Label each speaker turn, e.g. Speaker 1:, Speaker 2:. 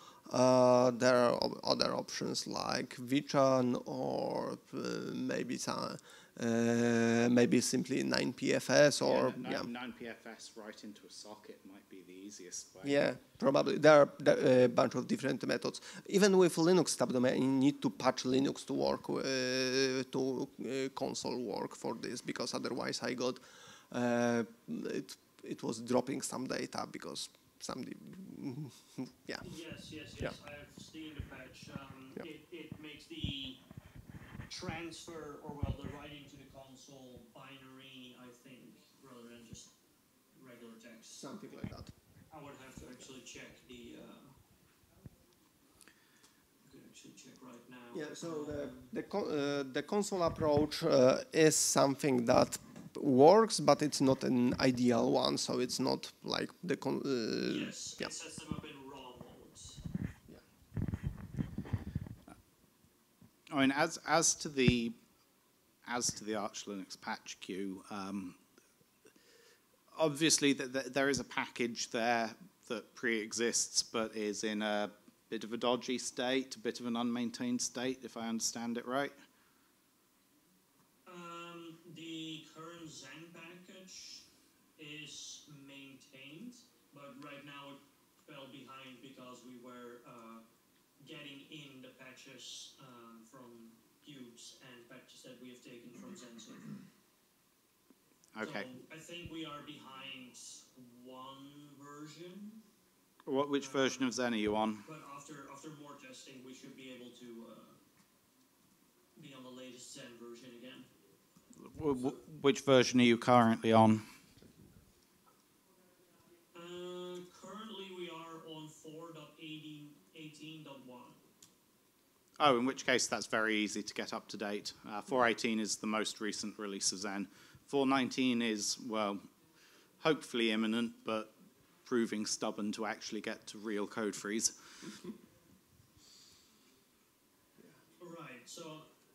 Speaker 1: Uh, there are other options like vchan or uh, maybe some, uh, maybe simply 9PFS or yeah.
Speaker 2: 9PFS right into a socket might be the easiest way.
Speaker 1: Yeah, probably there are a bunch of different methods. Even with Linux stubdomain, you need to patch Linux to work uh, to uh, console work for this because otherwise I got uh, it. It was dropping some data because some yeah.
Speaker 3: Yes, yes,
Speaker 1: Yeah.
Speaker 3: yes, I have seen the patch. Um,
Speaker 1: Yeah.
Speaker 3: it, it makes the transfer, or well, the writing to the console binary, I think, rather than just regular text.
Speaker 1: Something like that.
Speaker 3: I would have to actually check the, uh, could actually check right now.
Speaker 1: Yeah, so the
Speaker 3: Um,
Speaker 1: the, con- uh, the console approach uh, is something that works, but it's not an ideal one. So it's not like the con- uh,
Speaker 3: Yes,
Speaker 1: yeah.
Speaker 3: it sets them up in raw modes.
Speaker 2: I mean, as as to the as to the Arch Linux patch queue, um, obviously th- th- there is a package there that pre-exists, but is in a bit of a dodgy state, a bit of an unmaintained state, if I understand it right.
Speaker 3: Um, the current Xen package is maintained, but right now it fell behind because we were uh, getting in the patches um, from Qubes and patches that we have taken from XenServer.
Speaker 2: Okay.
Speaker 3: So I think we are behind one version,
Speaker 2: What which version of Xen are you on?
Speaker 3: but after after more testing, we should be able to uh, be on the latest Xen version again.
Speaker 2: Wh- Which version are you currently on?
Speaker 3: Uh, currently, we are on 4.18.1.
Speaker 2: Oh, in which case that's very easy to get up to date. Uh, 418 is the most recent release of Xen. 419 is, well, hopefully imminent, but proving stubborn to actually get to real code freeze.
Speaker 3: Right, so